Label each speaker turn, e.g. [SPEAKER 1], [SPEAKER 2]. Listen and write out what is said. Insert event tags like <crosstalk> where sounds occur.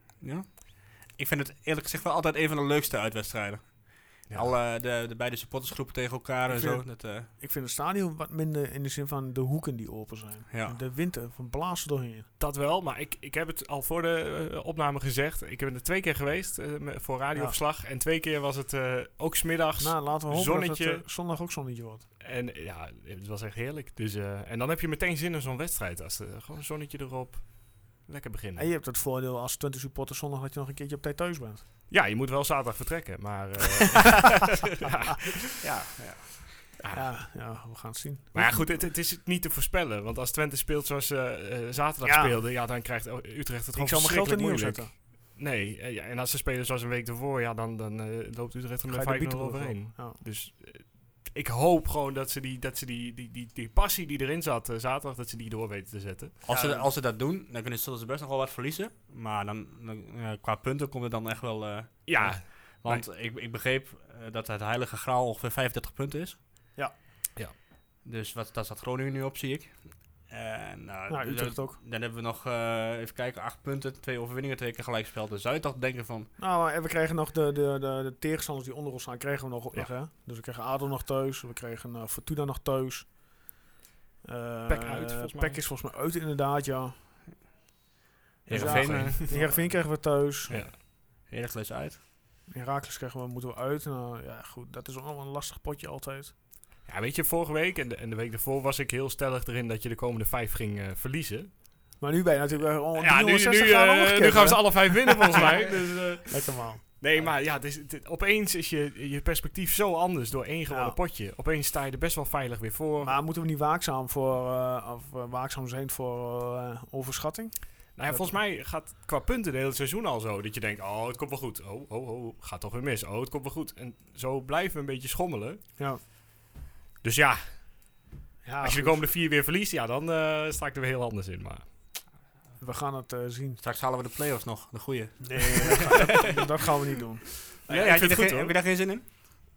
[SPEAKER 1] Ja. Ik vind het eerlijk gezegd wel altijd een van de leukste uitwedstrijden.
[SPEAKER 2] Ja.
[SPEAKER 1] Al eh, de, de beide supportersgroepen tegen elkaar en
[SPEAKER 3] Ik vind
[SPEAKER 1] zo.
[SPEAKER 3] het-
[SPEAKER 1] Dat, eh,
[SPEAKER 3] Ik vind het stadion wat minder in de zin van de hoeken die open zijn.
[SPEAKER 1] Ja.
[SPEAKER 3] De winter van blazen doorheen.
[SPEAKER 2] Dat wel, maar ik, ik heb het al voor de eh, opname gezegd. Ik ben er twee keer geweest eh, me- voor radioverslag. En twee keer was het eh, ook smiddags.
[SPEAKER 3] Nou, laten we hopen dat
[SPEAKER 2] Zonnetje.
[SPEAKER 3] het eh, zondag ook zonnetje wordt.
[SPEAKER 2] En eh, ja, het was echt heerlijk. Dus, eh, en dan heb je meteen zin in zo'n wedstrijd. Als, eh, gewoon een zonnetje erop. Lekker beginnen.
[SPEAKER 3] En je hebt het voordeel als 20 supporters zondag dat je nog een keertje op tijd thuis bent.
[SPEAKER 2] Ja, je moet wel zaterdag vertrekken. Maar,
[SPEAKER 3] <laughs>
[SPEAKER 2] <laughs> eh, ja.
[SPEAKER 1] ja, ja.
[SPEAKER 2] Ah.
[SPEAKER 3] Ja, ja, we gaan het zien.
[SPEAKER 2] maar ja, goed, het, het is niet te voorspellen. Want als Twente speelt zoals ze eh, zaterdag
[SPEAKER 3] Ja.
[SPEAKER 2] speelde, ja, dan krijgt Utrecht het gewoon
[SPEAKER 3] ik zal mijn geld er
[SPEAKER 2] verschrikkelijk
[SPEAKER 3] niet op
[SPEAKER 2] moeilijk.
[SPEAKER 3] zetten.
[SPEAKER 2] Nee, eh, ja, en als ze spelen zoals een week ervoor, ja, dan, dan eh, loopt Utrecht er
[SPEAKER 3] Ga
[SPEAKER 2] met
[SPEAKER 3] je de
[SPEAKER 2] 5
[SPEAKER 3] bieten
[SPEAKER 2] overheen.
[SPEAKER 3] Ja.
[SPEAKER 2] Dus eh, ik hoop gewoon dat ze, die, dat ze die, die, die, die passie die erin zat eh, zaterdag, dat ze die door weten te zetten.
[SPEAKER 1] Als,
[SPEAKER 3] Ja,
[SPEAKER 1] ze,
[SPEAKER 3] dan-
[SPEAKER 1] als ze dat doen, dan kunnen, zullen ze best nog wel wat verliezen. Maar dan, dan, eh, qua punten komt het dan echt wel... eh,
[SPEAKER 2] Ja,
[SPEAKER 1] Ja. want ik, ik begreep eh, dat het heilige graal ongeveer 35 punten is.
[SPEAKER 3] Ja.
[SPEAKER 2] Ja.
[SPEAKER 1] Dus wat, daar staat Groningen nu op, zie ik. En, nou,
[SPEAKER 3] Nou,
[SPEAKER 1] dan,
[SPEAKER 3] Utrecht ook.
[SPEAKER 1] dan hebben we nog, eh, even kijken, acht punten, twee overwinningen, twee keer gelijkspel. Dan zou je toch denken van,
[SPEAKER 3] Nou, en we krijgen nog de, de, de, de tegenstanders die onder ons staan, kregen we nog, ook
[SPEAKER 2] Ja.
[SPEAKER 3] nog hè. Dus we kregen Adel nog thuis, we kregen eh, Fortuna nog thuis. Eh,
[SPEAKER 2] Pek uit, volgens mij.
[SPEAKER 3] Pek is volgens mij uit, inderdaad, ja. Dus ja,
[SPEAKER 1] Heerenveen,
[SPEAKER 3] eh, Heerenveen krijgen we thuis.
[SPEAKER 2] Ja.
[SPEAKER 1] Heracles uit.
[SPEAKER 3] Herakles krijgen we, moeten we uit. Nou, ja, goed, dat is ook nog wel een lastig potje altijd.
[SPEAKER 2] Ja, weet je, vorige week en de, en de week daarvoor was ik heel stellig erin dat je de komende vijf ging eh, verliezen.
[SPEAKER 3] Maar nu ben je natuurlijk weer oh,
[SPEAKER 2] ja, nu, nu,
[SPEAKER 3] 360 graden
[SPEAKER 2] eh,
[SPEAKER 3] omgekeerd,
[SPEAKER 2] nu gaan we
[SPEAKER 3] hè?
[SPEAKER 2] ze alle vijf winnen volgens mij. Dus, eh,
[SPEAKER 3] Lekker man.
[SPEAKER 2] nee, maar ja, dus, het is, het- het- opeens is je, je perspectief zo anders door één gewonnen
[SPEAKER 3] Ja.
[SPEAKER 2] potje. Opeens sta je er best wel veilig weer voor.
[SPEAKER 3] Maar moeten we niet waakzaam, voor, eh, of, eh, waakzaam zijn voor eh, overschatting?
[SPEAKER 2] Nou ja,
[SPEAKER 3] Dat-
[SPEAKER 2] volgens mij gaat qua punten de hele seizoen al zo. Dat je denkt, oh, het komt wel goed. Oh, oh, oh, gaat toch weer mis. Oh, het komt wel goed. En zo blijven we een beetje schommelen.
[SPEAKER 3] Ja.
[SPEAKER 2] Dus ja,
[SPEAKER 3] Ja,
[SPEAKER 2] als je de
[SPEAKER 3] goed.
[SPEAKER 2] komende vier weer verliest, ja, dan eh, sta ik er weer heel anders in. Maar
[SPEAKER 3] We gaan het eh, zien.
[SPEAKER 1] Straks halen we de play-offs nog, de goede.
[SPEAKER 3] Nee, dat gaan, <laughs> dat- dat gaan we niet doen.
[SPEAKER 2] Ja, ik vind het goed, hoor.
[SPEAKER 1] Heb je daar geen zin in?